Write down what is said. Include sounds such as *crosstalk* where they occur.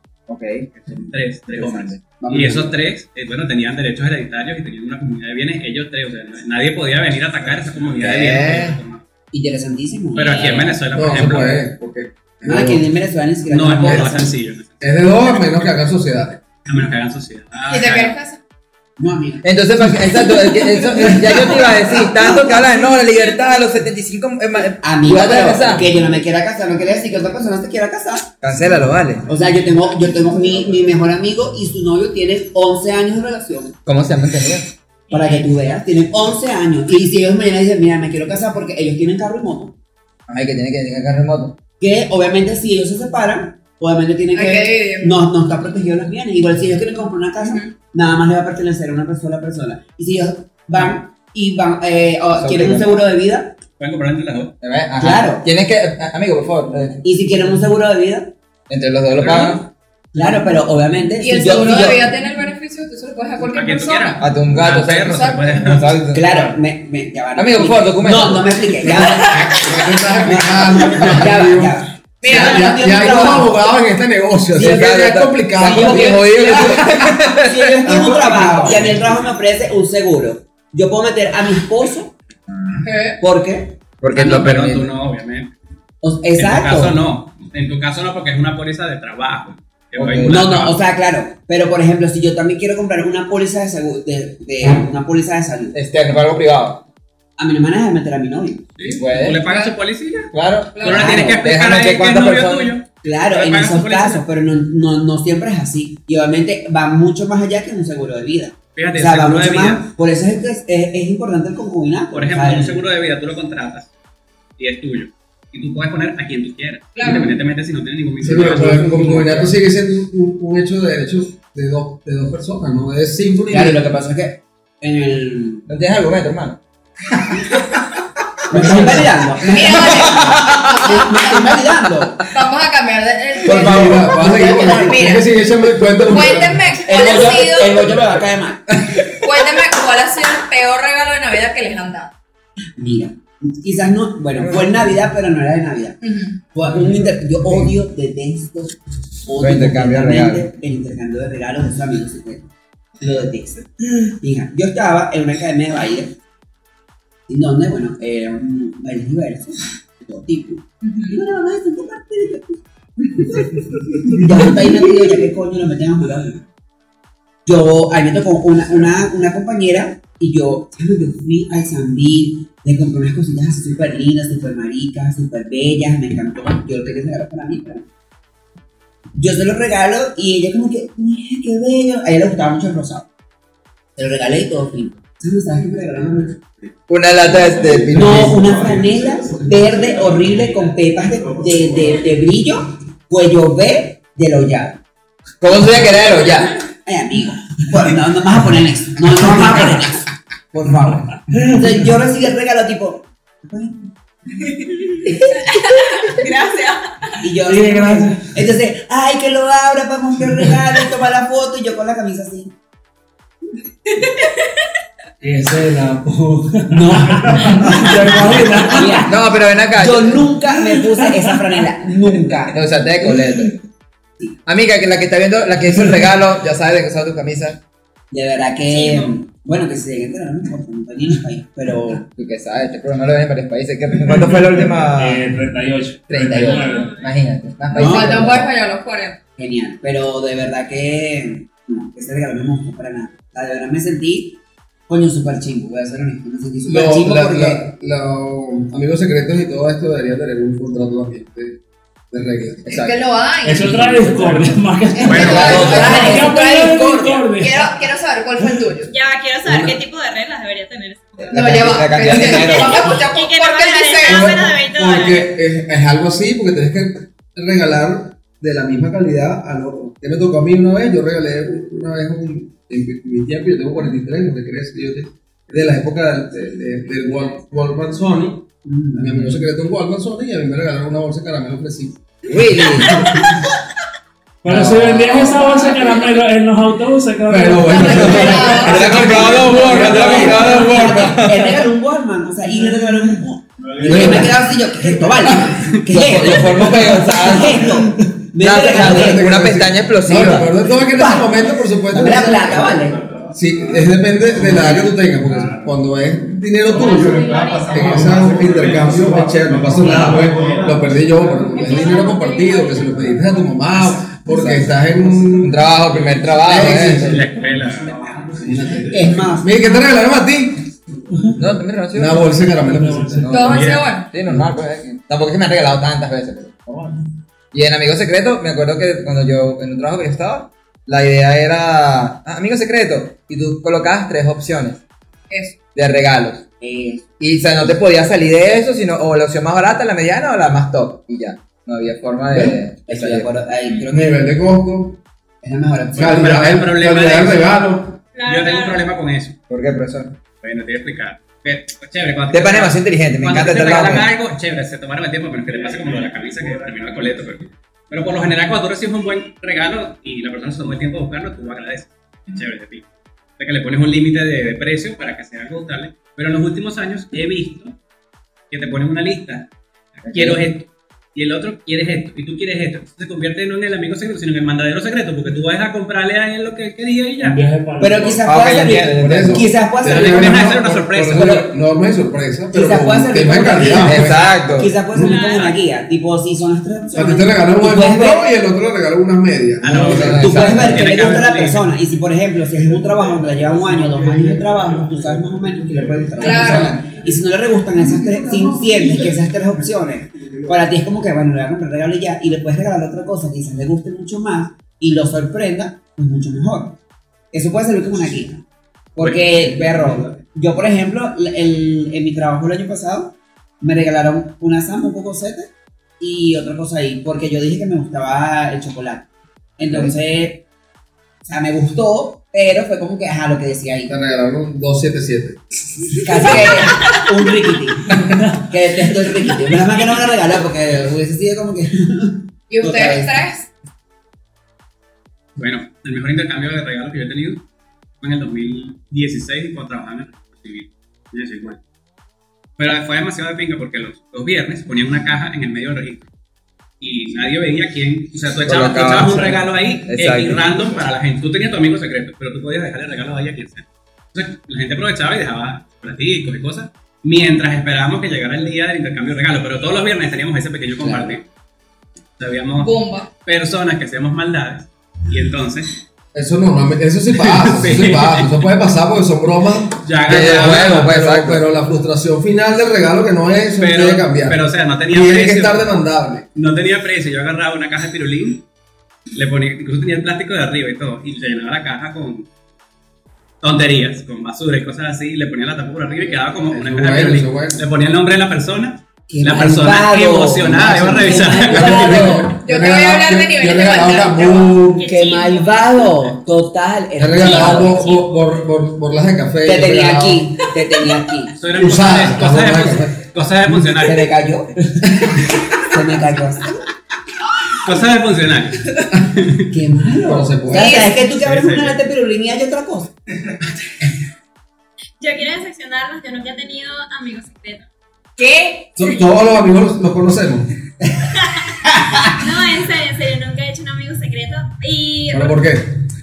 Ok. que son tres, tres hombres. Vamos Y a- esos tres, eh, bueno, tenían derechos hereditarios y tenían una comunidad de bienes, ellos tres, o sea, nadie podía venir a atacar esa comunidad de bienes. Interesantísimo. Pero aquí en Venezuela, por No, se ejemplo, puede, porque. es No, de aquí dos. en Venezuela ni siquiera. no es tenemos- poco sencillo, Es de dos, a menos que hagan sociedad. a menos que hagan sociedad. Ah, ¿Y te claro. quieres casar? No, amiga. Entonces, pa- exacto, es que eso, es- ya yo te iba a decir, tanto que hablas, no, la libertad, los 75... eh, ma- eh, Amiga, ¿tú vas a pero casar? que yo no me quiera casar, no quiere decir que otra persona se quiera casar. Cancélalo, vale. O sea, yo tengo, yo tengo mi, mi mejor amigo y su novio tiene 11 años de relación. ¿Cómo se llama ese Para que tú veas, tienen 11 años. Y si ellos mañana dicen, mira, me quiero casar porque ellos tienen carro y moto. Ay, que tiene que tener carro y moto. Que obviamente si ellos se separan, obviamente tienen Hay que que... dividirlo. No, no está protegido los bienes. Igual si ellos quieren comprar una casa, Ujú. nada más le va a pertenecer a una persona persona. Y si ellos van y van, eh, o Son quieren un privados. seguro de vida, Pueden comprar entre las dos. ¿Te ves? Ajá. Claro. Tienes que, eh, amigo, por favor, eh, y si quieren un seguro de vida, entre los dos lo pagan. Claro, pero obviamente. Y el si yo- seguro si yo- de vida tiene el beneficio, tú se lo puedes a cualquier A quien tú persona. quieras. Hasta un gato, Al Ah, perro se ¿sabes? puede. Exacto. *laughs* Claro, me, me, ya va. no Amigo, me por favor, explique. documento. No, no me *laughs* expliqué. Ya va, *laughs* ¿Qué me estás explicando? ya va, ya va. Ya, Ah, ya, ya hay dos abogados en este negocio, así Sí, que claro, ya es está- complicado. está porque- Jodido, *laughs* Si yo estoy en un Tampoco trabajo explicaba. y a mí el trabajo me ofrece un seguro, yo puedo meter a mi esposo ¿Qué? porque. Porque Ah, lo no, pero permite. tú no, obviamente. o- En tu Exacto. caso no. En tu caso no, porque es una póliza de trabajo. Que Ok. fue una- No, no, o sea, claro. Pero por ejemplo, si yo también quiero comprar una póliza de salud, de, de- una póliza de salud, Externo, Este, para algo privado. a mi hermana de meter a mi novio. Sí, Puede. pues, ¿Tú le pagas su policía? Claro. Tú no le tienes que explicar Déjame a él que que es cuántas novio personas- tuyo. Claro, Pero en pagas esos tu policía. casos, pero no, no, no siempre es así. Y obviamente va mucho más allá que un seguro de vida. Fíjate, o sea, va seguro de mucho vida. más. Por eso es que es, es- es importante el concubinato. Por ejemplo, ¿sabes? un seguro de vida tú lo contratas y es tuyo. Y tú puedes poner a quien tú quieras. Claro. Independientemente si no tiene ningún Sí, pero, pues, vínculo. el concubinato sigue siendo un, un hecho de derechos de dos, de dos personas, no es simple. Claro, lo que pasa es que en el. *laughs* No tienes argumento, hermano. Me estás invalidando. Me Mira, vale, estás invalidando. *laughs* vamos a cambiar de- el Por favor, vas a seguir con la- Mira. tienes que seguir echando el cuento. Cuéntenme El cuál ha bollo, el sido, bollo me va a caer mal. cuéntenme cuál ha sido el peor regalo de Navidad que les han dado. Mira, quizás no. Bueno, fue en Navidad, pero no era de Navidad. Fue un inter- Yo odio, detesto. Odio Los intercambios de completamente regalos. El intercambio de regalos de sus amigos secretos. Lo detesto. Mira, yo estaba en una academia de baile. En donde, bueno, eran bailes diversos. De todo tipo. Y bueno, mamá, ¿tú qué parte de *laughs* ya está ahí metido, yo qué coño lo meten a jugar. Yo, ahí me tocó una, una, una compañera y yo, chamo, yo fui al Sambil, le compré unas cositas así súper lindas, súper maricas, súper bellas, me encantó. Yo lo quería regalar para mí, pero. Yo se lo regalo y ella, como que, mira, qué bello. A ella le gustaba mucho el rosado. Se lo regalé y todo fin. ¿Sabes qué me regalaron? Una lata de- de pino. No, una franela verde horrible con pepas de, de, de, de brillo, cuello B de la hollada. ¿Cómo se llama quererlo? Ya. Ay, amigo. Bueno, no, no vas a poner eso. No, no vas a poner eso. Por favor. Entonces, yo recibí el regalo tipo. Gracias. Y yo. Sí, gracias. Entonces, ay, que lo abra para mostrar el regalo y tomar la foto. Y yo con la camisa así. Ese es la puta. No. No, pero ven acá. yo nunca me puse esa franela. Nunca. O sea, te de coleto. Amiga, que la que está viendo, la que hizo el regalo, ya sabe de que usaba tu camisa. De verdad que. Bueno, que se llegue a enterar, no importa, no está ni en el país. Pero. Tú que sabes, este programa lo ven en varios países. ¿Qué- ¿Cuándo fue la última? Eh, 38. 38. Imagínate. más No, países que- Faltan varios para los 40. Genial, pero de verdad que no, ese regalo no me gustó para nada. O sea, de verdad me sentí, coño, súper chingo, voy a ser honesto, me sentí súper Los chingo porque... amigos secretos y todo esto deberían tener un contrato también de, de reglas. Es que lo hay. Eso trae discordia *laughs* más que. Es Bueno, que lo hay, claro, lo hay, Ya eso trae pelearon discordia. discordia. Quiero, quiero saber cuál fue el tuyo. Ya va, quiero saber qué tipo de reglas debería tener ese contrato. La No, ya cantidad- va. la cantidad de pero es que- dinero. Vamos a escuchar Y por que qué no me el regalen diseño. nada de 20 dólares. Porque es, es algo así, porque tienes que regalar de la misma calidad al otro. Ya me tocó a mí una vez, yo regalé una vez un, en mi- mi tiempo, yo tengo 43, no te crees, yo te- de la época del, del, del Wal- Walmart Sony, a mi amigo secreto un Walmart Sony y a mí me regalaron una bolsa de caramelo fresito. Willy. Pero si vendías esa bolsa de caramelo en los autobuses, cabrón. Pero bueno, *laughs* Pero te ha comprado dos Pero te ha comprado dos Él regaló un Walkman, o sea, y le regaló un Walkman. Yo me he quedado así, yo, ¿qué es esto, vale? ¿Qué es Lo esto? formo *laughs* ¿Qué pegosazo. es esto? Me No, regaló pero- esto. Una pestaña explosiva. No, lo peor de todo es que en ese momento, por supuesto. Dame la plata, ¿vale? Sí, es depende de la edad que tú tengas, porque cuando es dinero tuyo, en ese intercambio, es chévere, no pasa nada, pues, lo perdí yo, pero es dinero compartido, que se lo pediste a tu mamá, porque estás en Un un... trabajo, primer trabajo. Sí, sí, ¿eh? sí. La escuela. Es más, Mira, ¿qué te regalaron a ti? No, también no ha sido. Una bolsa de caramelo. Todos han sido buenos. Sí, normal, pues. eh, Tampoco es que me han regalado tantas veces. pero- Y en Amigo Secreto, me acuerdo que cuando yo, en un trabajo que yo estaba, la idea era ah, Amigo Secreto. Y tú colocabas tres opciones Eso. de regalos. eh, Y o sea, no te podías salir de eso, sino o la opción más barata, la mediana o la más top. Y ya. No había forma de. estoy de acuerdo, ahí creo que Nivel de costo, es la mejor opción. calidad, el problema calidad es- del regalo. Claro, Yo tengo un claro. problema con eso. ¿Por qué, profesor? Bueno, te voy a explicar. Que, pues, chévere, cuando Te es demasiado inteligente, me cuando encanta te este estar regalan hablando. algo, chévere, se tomaron el tiempo, pero es que le pasa como lo de la camisa que terminó el coleto. Pero, pero por lo general, cuando tú recibes un buen regalo y la persona se tomó el tiempo de buscarlo, tú lo agradeces. Chévere de ti. O sea, que le pones un límite de, de precio para que sea algo gustable. Pero en los últimos años he visto que te ponen una lista. Quiero esto. y el otro quieres esto, y tú quieres esto. Entonces se convierte no en el amigo secreto, sino en el mandadero secreto, porque tú vas a comprarle a él lo que él quería y ya. Viaje para Pero quizás Ah, ok, pueda ya salir. entiendo. Por eso. Quizás pueda Pero le salir. voy a hacer Por- una por- sorpresa. por eso, Norma y sorpresa, pero Quizás con pueda ser tema de mejor. calidad. pues. Exacto. Quizás pueda salir como una guía. Tipo, si son las tres O sea, tú opciones. te regaló tú un puedes ver- iPhone y el otro le regaló unas medias. Ah, no, O sea, Tú puedes exacto. ver qué Tiene le que gusta a haber la un límite. persona. Y si, por ejemplo, si es un trabajo donde le lleva un año, dos años de trabajo, tú sabes más o menos que le puede gustar a la Claro. persona. Y si no le gustan esas tres, si sientes que esas tres opciones, para ti es como que, bueno, le voy a comprar regalo y ya, y le puedes regalar otra cosa que quizás le guste mucho más y lo sorprenda, pues mucho mejor. Eso puede servir como una guía. Porque, perro, yo, por ejemplo, el- el- en mi trabajo el año pasado, me regalaron una Sam, un poco sete y otra cosa ahí, porque yo dije que me gustaba el chocolate. Entonces, o sea, me gustó, pero fue como que, ajá, lo que decía ahí. Te regalaron un 277. Casi que un riquiti. *laughs* Que detesto el riquiti. Menos mal que no me lo regaló porque hubiese sido como que. ¿Y ustedes Total. tres? Bueno, el mejor intercambio de regalos que yo he tenido fue en el 2016 cuando trabajaba en el civil. Yo decía, bueno. Pero fue demasiado de pinga porque los, los viernes ponían una caja en el medio del registro. Y nadie veía quién. O sea, tú echabas, tú Colocaba, echabas un sí. regalo ahí, Exacto. X random para la gente. Tú tenías tu amigo secreto, pero tú podías dejarle regalos ahí a quien sea. Entonces, la gente aprovechaba y dejaba platicos y cosas mientras esperábamos que llegara el día del intercambio de regalos. Pero todos los viernes teníamos ese pequeño compartir. Sabíamos Bomba. personas que hacíamos maldades. Y entonces, Eso normalmente, eso sí pasa, eso sí Sí. pasa, eso puede pasar porque son bromas. ya De ganaba, juego, pues, pero, exacto. pero la frustración final del regalo que no es, eso pero, puede cambiar. pero, o sea, no tenía Tiene que precio. estar demandable. No tenía precio. Yo agarraba una caja de pirulín, le ponía, incluso tenía el plástico de arriba y todo, y llenaba la caja con tonterías, con basura y cosas así, y le ponía la tapa por arriba y quedaba como una Eso caja de bueno, pirulín. eso bueno. Le ponía el nombre de la persona, Qué la persona malvado, emocionada, iba a revisar. *laughs* qué malvado. Yo te voy a hablar de Yo niveles he de regalado maldad. cambur, Qué Qué chido. malvado. Total. he eres regalado malvado. bo- bo- bor- bor- borlas de café. Te he tenía regalado- aquí. Te tenía aquí. Eso eran cosas, Usada, de- cosas, la de, bomba de funcionarios. cosas de Se funcionarios. me cayó. Se me cayó así. Cosas de funcionarios. Qué malo. Pero se O puede. sea, ¿sabes que tú que Sí, abres sí, una sí. lata de pirulín y hay otra cosa? Yo quiero decepcionarlos, yo nunca he tenido amigos secretos. ¿Qué? So- Todos los amigos los, los conocemos. No, en serio, en serio, nunca he hecho un amigo secreto. Y. ¿Pero por qué?